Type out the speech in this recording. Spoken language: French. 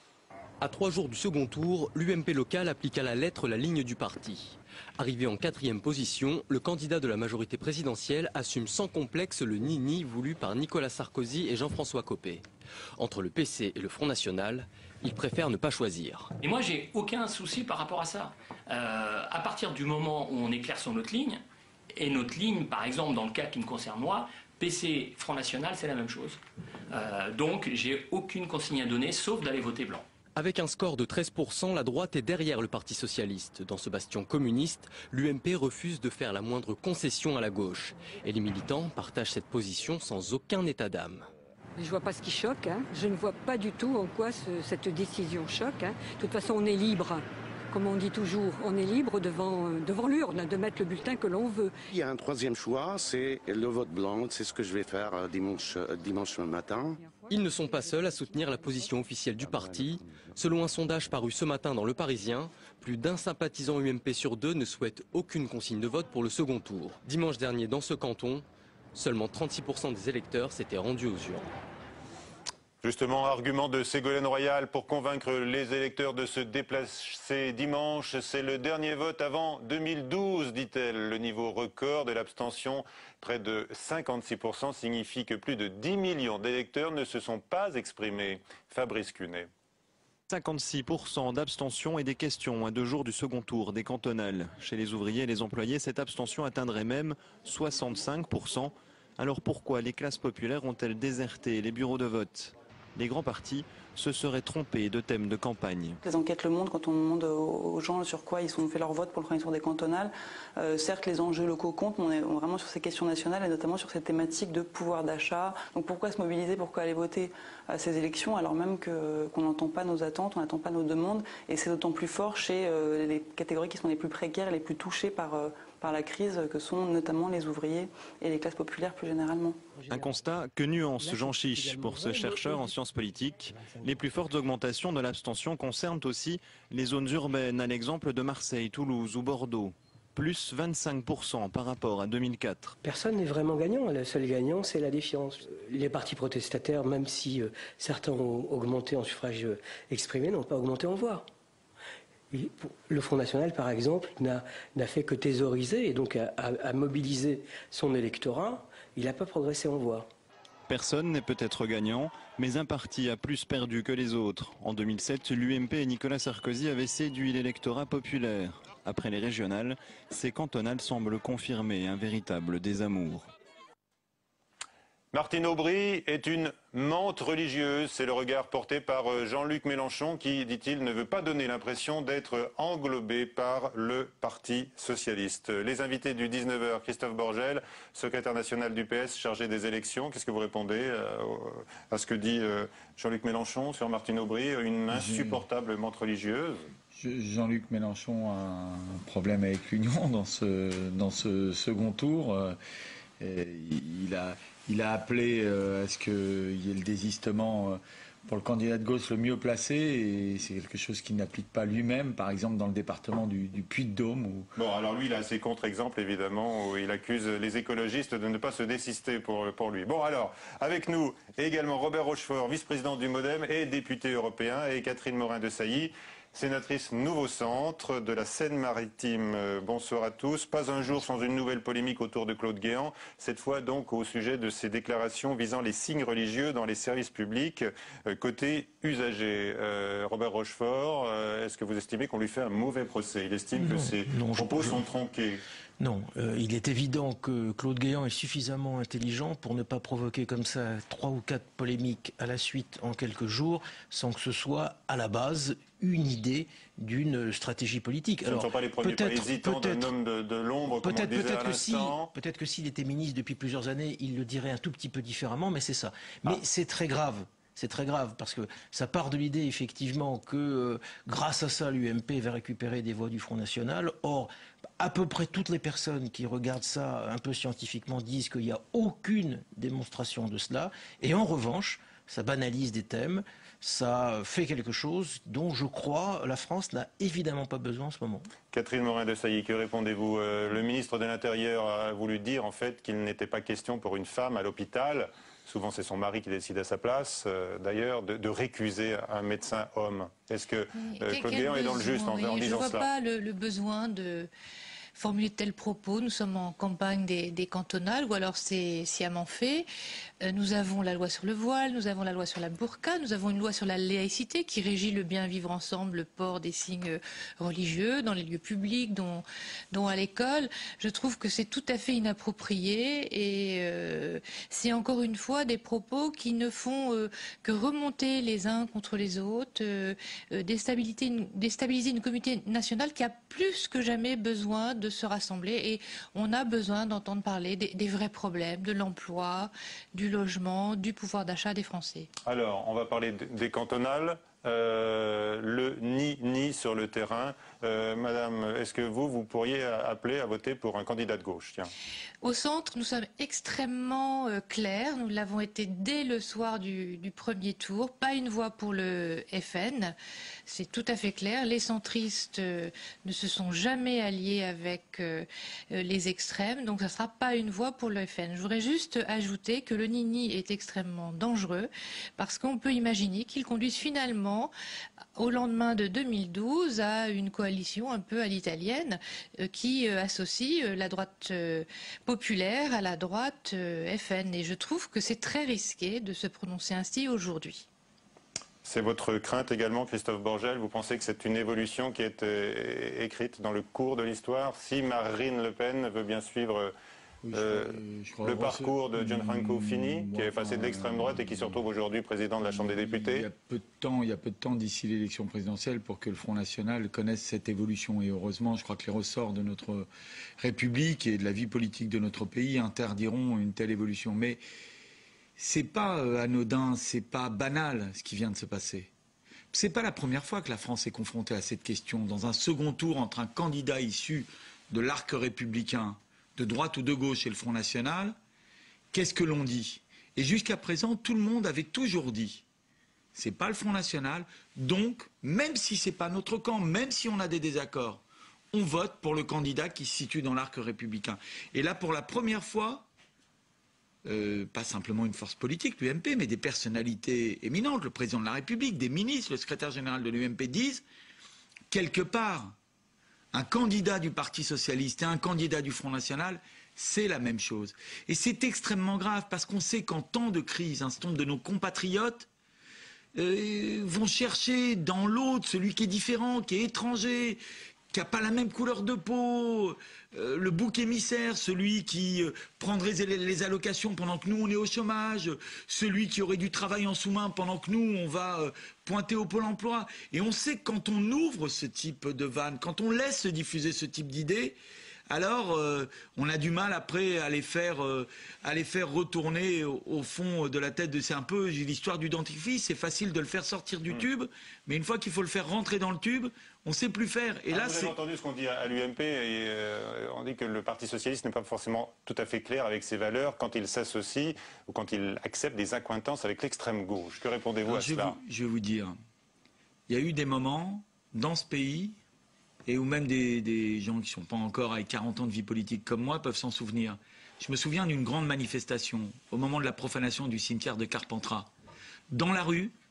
À trois jours du second tour, l'UMP local applique à la lettre la ligne du parti. Arrivé en quatrième position, le candidat de la majorité présidentielle assume sans complexe le nini voulu par Nicolas Sarkozy et Jean-François Copé. Entre le PC et le Front National, il préfère ne pas choisir. Et moi, j'ai aucun souci par rapport à ça. Euh, à partir du moment où on éclaire sur notre ligne, et notre ligne, par exemple, dans le cas qui me concerne moi, PC Front National, c'est la même chose. Euh, donc, j'ai aucune consigne à donner, sauf d'aller voter blanc. Avec un score de 13%, la droite est derrière le Parti socialiste. Dans ce bastion communiste, l'UMP refuse de faire la moindre concession à la gauche. Et les militants partagent cette position sans aucun état d'âme. Je ne vois pas ce qui choque. Hein. Je ne vois pas du tout en quoi cette décision choque. Hein. De toute façon, on est libre comme on dit toujours, on est libre devant, devant l'urne de mettre le bulletin que l'on veut. Il y a un troisième choix, c'est le vote blanc. C'est ce que je vais faire euh, dimanche, euh, dimanche matin. Ils ne sont pas seuls à soutenir la position officielle du parti. Selon un sondage paru ce matin dans Le Parisien, plus d'un sympathisant UMP sur deux ne souhaite aucune consigne de vote pour le second tour. Dimanche dernier, dans ce canton, seulement 36% des électeurs s'étaient rendus aux urnes. Justement, argument de Ségolène Royal pour convaincre les électeurs de se déplacer dimanche. C'est le dernier vote avant 2012, dit-elle. Le niveau record de l'abstention, près de 56%, signifie que plus de 10 millions d'électeurs ne se sont pas exprimés. Fabrice Cunet. 56% d'abstention et des questions à deux jours du second tour des cantonales. Chez les ouvriers et les employés, cette abstention atteindrait même 65%. Alors pourquoi les classes populaires ont-elles déserté les bureaux de vote? Les grands partis se seraient trompés de thèmes de campagne. Les enquêtes le montrent quand on demande aux gens sur quoi ils ont fait leur vote pour le premier tour des cantonales. Euh, certes, les enjeux locaux comptent, mais on est vraiment sur ces questions nationales et notamment sur cette thématique de pouvoir d'achat. Donc pourquoi se mobiliser, pourquoi aller voter à ces élections alors même qu'on n'entend pas nos attentes, on n'attend pas nos demandes et c'est d'autant plus fort chez euh, les catégories qui sont les plus précaires et les plus touchées par, euh, par la crise que sont notamment les ouvriers et les classes populaires plus généralement. Un constat que nuance Jean Chiche pour ce chercheur en sciences politiques. Les plus fortes augmentations de l'abstention concernent aussi les zones urbaines, à l'exemple de Marseille, Toulouse ou Bordeaux plus 25% par rapport à 2004. Personne n'est vraiment gagnant. Le seul gagnant, c'est la défiance. Les partis protestataires, même si euh, certains ont augmenté en suffrage euh, exprimé, n'ont pas augmenté en voix. Le Front National, par exemple, n'a fait que thésauriser et donc a, mobilisé son électorat. Il n'a pas progressé en voix. Personne n'est peut-être gagnant, mais un parti a plus perdu que les autres. En 2007, l'UMP et Nicolas Sarkozy avaient séduit l'électorat populaire. Après les régionales, ces cantonales semblent confirmer un véritable désamour. Martine Aubry est une mente religieuse. C'est le regard porté par euh, Jean-Luc Mélenchon qui, dit-il, ne veut pas donner l'impression d'être englobé par le Parti socialiste. Les invités du 19h, Christophe Borgel, secrétaire national du PS chargé des élections. Qu'est-ce que vous répondez euh, à ce que dit euh, Jean-Luc Mélenchon sur Martine Aubry, une insupportable mente religieuse? Jean-Luc Mélenchon a un problème avec l'Union dans ce, dans ce second tour. il a il a appelé euh, à ce qu'il y ait le désistement euh, pour le candidat de gauche le mieux placé et c'est quelque chose qu'il n'applique pas lui-même, par exemple dans le département du, Puy-de-Dôme. Bon, alors lui, il a ses contre-exemples évidemment où il accuse les écologistes de ne pas se désister pour, lui. Bon, alors, avec nous également Robert Rochefort, vice-président du Modem et député européen, et Catherine Morin de Sailly, sénatrice Nouveau Centre de la Seine-Maritime. Euh, bonsoir à tous. Pas un jour sans une nouvelle polémique autour de Claude Guéant, cette fois donc au sujet de ses déclarations visant les signes religieux dans les services publics euh, côté usagers. Euh, Robert Rochefort, est-ce que vous estimez qu'on lui fait un mauvais procès? Il estime que ses propos sont tronqués. Non, il est évident que Claude Guéant est suffisamment intelligent pour ne pas provoquer comme ça trois ou quatre polémiques à la suite en quelques jours sans que ce soit à la base une idée d'une stratégie politique. Ce Alors, ne sont pas les premiers pas hésitants d'un homme de, l'ombre, peut-être peut-être que si, peut-être que s'il était ministre depuis plusieurs années, il le dirait un tout petit peu différemment, mais c'est ça. Mais ah. c'est très grave. C'est très grave parce que ça part de l'idée effectivement que euh, grâce à ça l'UMP va récupérer des voix du Front National. Or, à peu près toutes les personnes qui regardent ça un peu scientifiquement disent qu'il n'y a aucune démonstration de cela. Et en revanche, ça banalise des thèmes, ça fait quelque chose dont je crois la France n'a évidemment pas besoin en ce moment. Catherine Morin de Sailly, que répondez-vous euh, Le ministre de l'Intérieur a voulu dire en fait qu'il n'était pas question pour une femme à l'hôpital, souvent c'est son mari qui décide à sa place euh, d'ailleurs, de, récuser un médecin homme. Est-ce que euh, Claude Guéant est dans le juste en, disant cela Je ne vois pas le besoin de formuler tel propos. Nous sommes en campagne des, cantonales, ou alors c'est sciemment fait. Euh, nous avons la loi sur le voile, nous avons la loi sur la burqa, nous avons une loi sur la laïcité qui régit le bien vivre ensemble, le port des signes religieux dans les lieux publics, dont, à l'école. Je trouve que c'est tout à fait inapproprié et euh, c'est encore une fois des propos qui ne font euh, que remonter les uns contre les autres, déstabiliser, une, déstabiliser une communauté nationale qui a plus que jamais besoin de se rassembler et on a besoin d'entendre parler des, vrais problèmes, de l'emploi, du logement, du pouvoir d'achat des Français. Alors, on va parler des cantonales. Euh, le ni-ni sur le terrain. Euh, Madame, est-ce que vous, vous pourriez appeler à voter pour un candidat de gauche? Tiens. Au centre, nous sommes extrêmement euh, clairs. Nous l'avons été dès le soir du, premier tour. Pas une voix pour le FN. C'est tout à fait clair. Les centristes ne se sont jamais alliés avec les extrêmes. Donc, ça ne sera pas une voix pour le FN. Je voudrais juste ajouter que le Nini est extrêmement dangereux parce qu'on peut imaginer qu'il conduise finalement au lendemain de 2012 à une coalition un peu à l'italienne euh, qui euh, associe euh, la droite populaire à la droite FN. Et je trouve que c'est très risqué de se prononcer ainsi aujourd'hui. C'est votre crainte également, Christophe Borgel? Vous pensez que c'est une évolution qui est écrite dans le cours de l'histoire? Si Marine Le Pen veut bien suivre euh, le parcours de Gianfranco hmm, Fini, qui est passé de l'extrême droite et qui se retrouve aujourd'hui président de la Chambre des députés. Il y a peu de temps, il y a peu de temps d'ici l'élection présidentielle pour que le Front National connaisse cette évolution. Et heureusement, je crois que les ressorts de notre République et de la vie politique de notre pays interdiront une telle évolution. Mais c'est pas euh, anodin, c'est pas banal ce qui vient de se passer. C'est pas la première fois que la France est confrontée à cette question. Dans un second tour entre un candidat issu de l'arc républicain de droite ou de gauche et le Front National, qu'est-ce que l'on dit? Et jusqu'à présent, tout le monde avait toujours dit c'est pas le Front National, donc même si c'est pas notre camp, même si on a des désaccords, on vote pour le candidat qui se situe dans l'arc républicain. Et là, pour la première fois, euh, pas simplement une force politique, l'UMP, mais des personnalités éminentes, le président de la République, des ministres, le secrétaire général de l'UMP disent, quelque part, un candidat du Parti socialiste et un candidat du Front national, c'est la même chose. Et c'est extrêmement grave parce qu'on sait qu'en temps de crise, un certain nombre de nos compatriotes euh, vont chercher dans l'autre celui qui est différent, qui est étranger, qui n'a pas la même couleur de peau, euh, le bouc émissaire, celui qui euh, prendrait les, allocations pendant que nous on est au chômage, celui qui aurait du travail en sous-main pendant que nous on va euh, pointer au pôle emploi. Et on sait que quand on ouvre ce type de vanne, quand on laisse se diffuser ce type d'idées, alors euh, on a du mal après à les faire, euh, à les faire retourner au, fond de la tête de. C'est un peu l'histoire du dentifrice. C'est facile de le faire sortir du mm. tube, mais une fois qu'il faut le faire rentrer dans le tube, on ne sait plus faire. Et ah, là, vous avez entendu ce qu'on dit à l'UMP et euh, on dit que le Parti socialiste n'est pas forcément tout à fait clair avec ses valeurs quand il s'associe ou quand il accepte des accointances avec l'extrême gauche. Que répondez-vous à cela Je vais vous dire, il y a eu des moments dans ce pays et où même des, gens qui ne sont pas encore avec 40 ans de vie politique comme moi peuvent s'en souvenir. Je me souviens d'une grande manifestation au moment de la profanation du cimetière de Carpentras. Dans la rue,